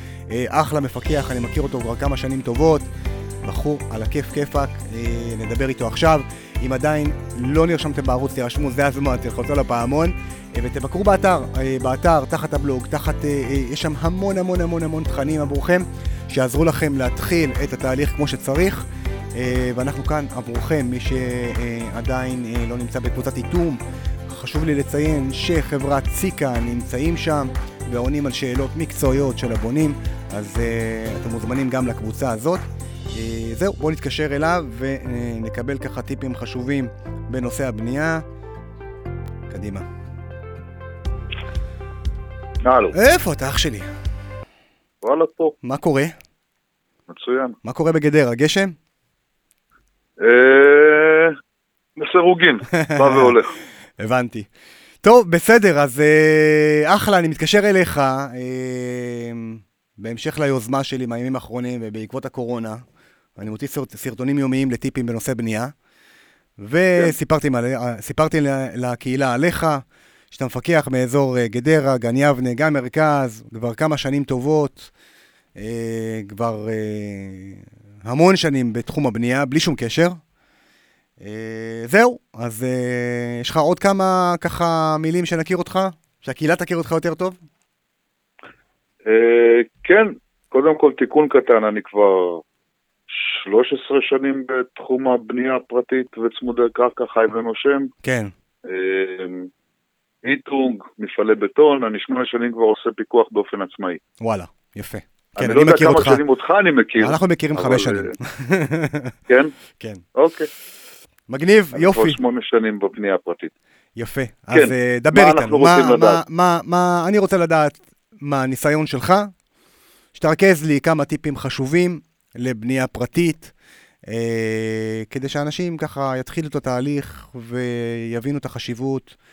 אה, אחלה מפקח, אני מכיר אותו כבר כמה שנים טובות, בחור על הכיף כיפאק, אה, נדבר איתו עכשיו. אם עדיין לא נרשמתם בערוץ, תירשמו, זה הזמן, תלחצו לפעמון. אה, ותבקרו באתר, אה, באתר, תחת הבלוג, תחת, אה, יש שם המון המון המון המון תכנים עבורכם, שיעזרו לכם להתחיל את התהליך כמו שצריך. ואנחנו כאן עבורכם, מי שעדיין לא נמצא בקבוצת איתום. חשוב לי לציין שחברת ציקה נמצאים שם ועונים על שאלות מקצועיות של הבונים, אז אתם מוזמנים גם לקבוצה הזאת. זהו, בואו נתקשר אליו ונקבל ככה טיפים חשובים בנושא הבנייה. קדימה. הלו. איפה אתה אח שלי? וואלה פה. מה קורה? מצוין. מה קורה בגדרה? גשם? אה... לסירוגין, בא והולך. הבנתי. טוב, בסדר, אז אה, אחלה, אני מתקשר אליך אה, בהמשך ליוזמה שלי מהימים האחרונים ובעקבות הקורונה. אני מוציא סרטונים יומיים לטיפים בנושא בנייה, וסיפרתי כן. לקהילה עליך. שאתה מפקח מאזור אה, גדרה, גן יבנה, גם מרכז, כבר כמה שנים טובות, אה, כבר אה, המון שנים בתחום הבנייה, בלי שום קשר. זהו, אז יש לך עוד כמה ככה מילים שנכיר אותך? שהקהילה תכיר אותך יותר טוב? כן, קודם כל תיקון קטן, אני כבר 13 שנים בתחום הבנייה הפרטית וצמודי קרקע חי ונושם. כן. היטונג, מפעלי בטון, אני שמונה שנים כבר עושה פיקוח באופן עצמאי. וואלה, יפה. כן, אני, אני לא יודע כמה אותך. שנים אותך אני מכיר. אנחנו מכירים חמש שנים. כן? כן. אוקיי. מגניב, יופי. כבר שמונה שנים בפנייה הפרטית. יפה. כן. אז דבר מה איתנו. מה, מה, מה, מה, מה, אני רוצה לדעת מה הניסיון שלך, שתרכז לי כמה טיפים חשובים לבנייה פרטית, uh, כדי שאנשים ככה יתחילו את התהליך ויבינו את החשיבות.